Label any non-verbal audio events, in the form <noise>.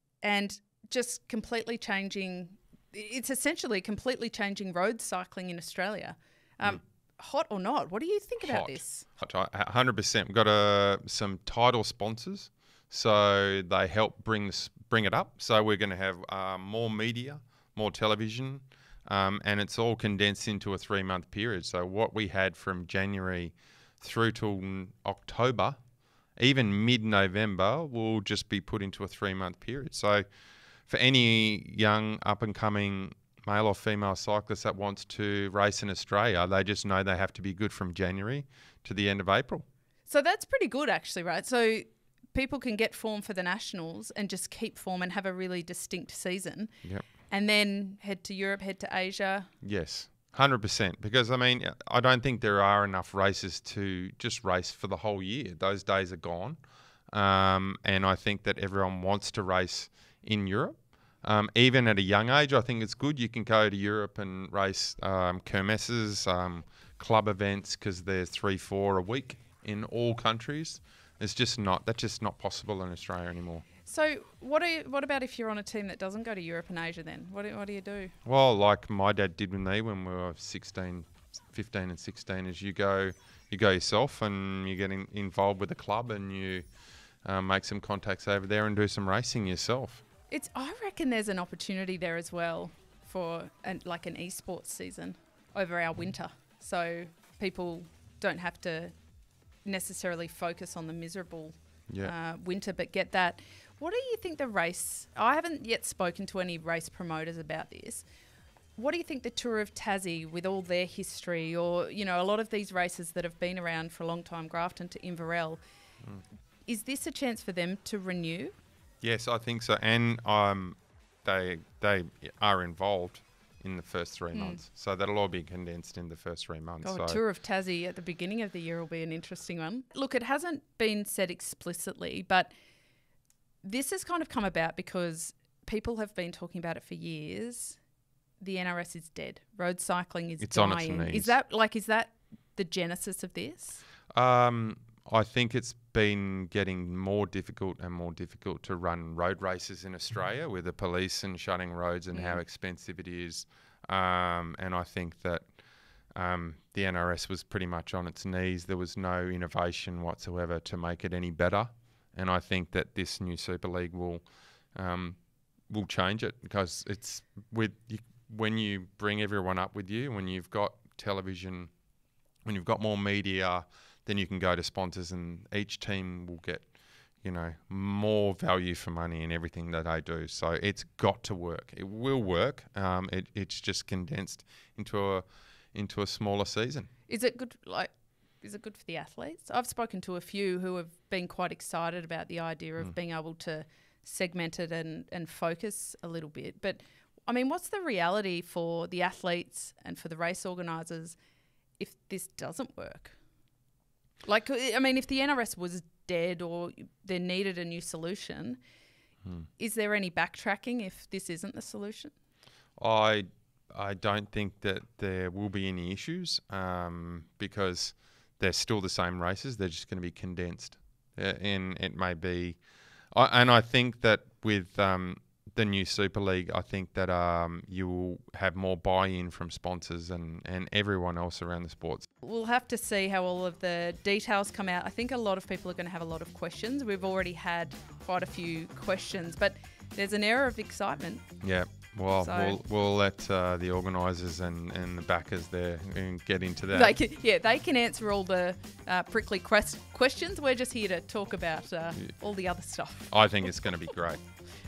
and just completely changing. It's essentially completely changing road cycling in Australia. Um, Hot or not? What do you think about Hot. this? Hot, hundred percent. We've got uh, some title sponsors, so they help bring this, bring it up. So we're going to have um, more media, more television, um, and it's all condensed into a three month period. So what we had from January through till October, even mid November, will just be put into a three month period. So for any young up and coming male or female cyclist that wants to race in Australia, they just know they have to be good from January to the end of April. So that's pretty good, actually, right? So people can get form for the nationals and just keep form and have a really distinct season, Yep. and then head to Europe, head to Asia. Yes, hundred percent. Because I mean, I don't think there are enough races to just race for the whole year. Those days are gone, um, and I think that everyone wants to race in Europe. Um, even at a young age, I think it's good. You can go to Europe and race um, kermesses, um, club events, because there's three, four a week in all countries. It's just not that's just not possible in Australia anymore. So what are you, what about if you're on a team that doesn't go to Europe and Asia? Then what do, what do you do? Well, like my dad did with me when we were 16, 15 and 16, is you go you go yourself and you get in, involved with a club and you um, make some contacts over there and do some racing yourself. It's I reckon there's an opportunity there as well for an, like an esports season over our winter, so people don't have to necessarily focus on the miserable Yeah. uh, winter, but get that. What do you think the race? I haven't yet spoken to any race promoters about this. What do you think the Tour of Tassie, with all their history, or you know, a lot of these races that have been around for a long time, Grafton to Inverell, is this a chance for them to renew? Yes, I think so. And um, they they are involved in the first three months, so that'll all be condensed in the first three months. Oh, so Tour of Tassie at the beginning of the year will be an interesting one. Look, it hasn't been said explicitly, but this has kind of come about because people have been talking about it for years. The NRS is dead. Road cycling is It's on dying. its knees. Is that like is that the genesis of this? Um, I think it's been getting more difficult and more difficult to run road races in Australia with the police and shutting roads and how expensive it is. Um, and I think that um, the NRS was pretty much on its knees. There was no innovation whatsoever to make it any better. And I think that this new Super League will um, will change it because it's with you, when you bring everyone up with you, when you've got television, when you've got more media, then you can go to sponsors, and each team will get, you know, more value for money in everything that they do. So it's got to work. It will work. Um, it, it's just condensed into a into a smaller season. Is it good like is it good for the athletes? I've spoken to a few who have been quite excited about the idea of being able to segment it and, and focus a little bit. But I mean, what's the reality for the athletes and for the race organisers if this doesn't work? Like, I mean, if the NRS was dead or there needed a new solution, Hmm. is there any backtracking if this isn't the solution? I I don't think that there will be any issues um, because they're still the same races. They're just going to be condensed, uh, and it may be. I, and I think that with um, the new Super League, I think that um, you will have more buy-in from sponsors and, and everyone else around the sports. We'll have to see how all of the details come out. I think a lot of people are going to have a lot of questions. We've already had quite a few questions, but there's an air of excitement. Yeah. Well, So- we'll, we'll let uh, the organisers and, and the backers there get into that. They can, yeah, they can answer all the uh, prickly quest- questions. We're just here to talk about uh, all the other stuff. I think it's going to be great. <laughs>